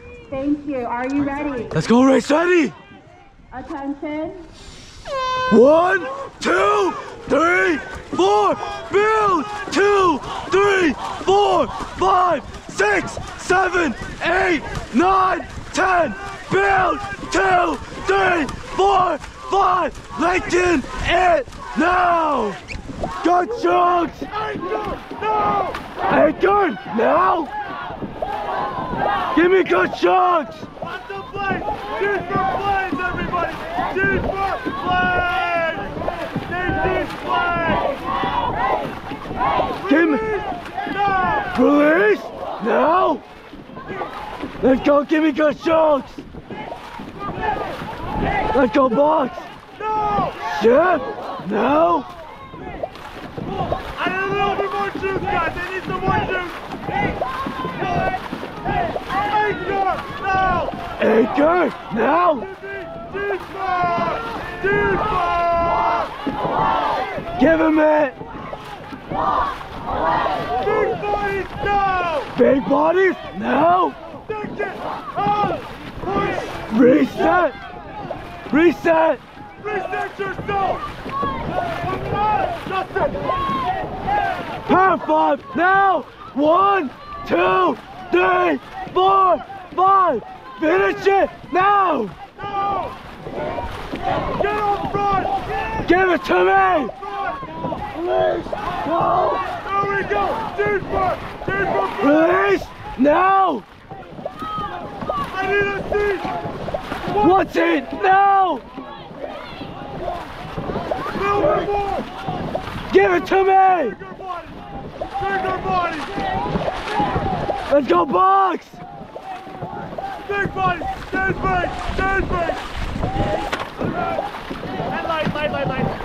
Thank you. Are you ready? Let's go, race ready. Attention. One, two, three, four. Build. Two, three, four, five, six, seven, eight, nine, ten. Build. Two, three, four, five. Lincoln it now. Good chunks. Anchor! No! Anchor now. Give me good shots! On the! Shoot for planes, everybody! Shoot for planes! Shoot planes! Give me. No! Release now. Let's go. Give me good shots! Let's go, box. No! Ship now. I need a little bit more juice, guys. I need some more juice. Anchor! No! Anchor now. Give him it. Big bodies, no! Big bodies now. Reset. Reset. Reset yourself! Power five now. One, two, three, four, five. Finish it now. No! Get up front! Give it to me. Release. No. There we go! Dude for! Dude front! Release now. I need a seat! What's it now? More! Give it to me. Bigger body! Bigger body! Let's go, box. Big body! Stand big! Stand big! And light, light, light, light.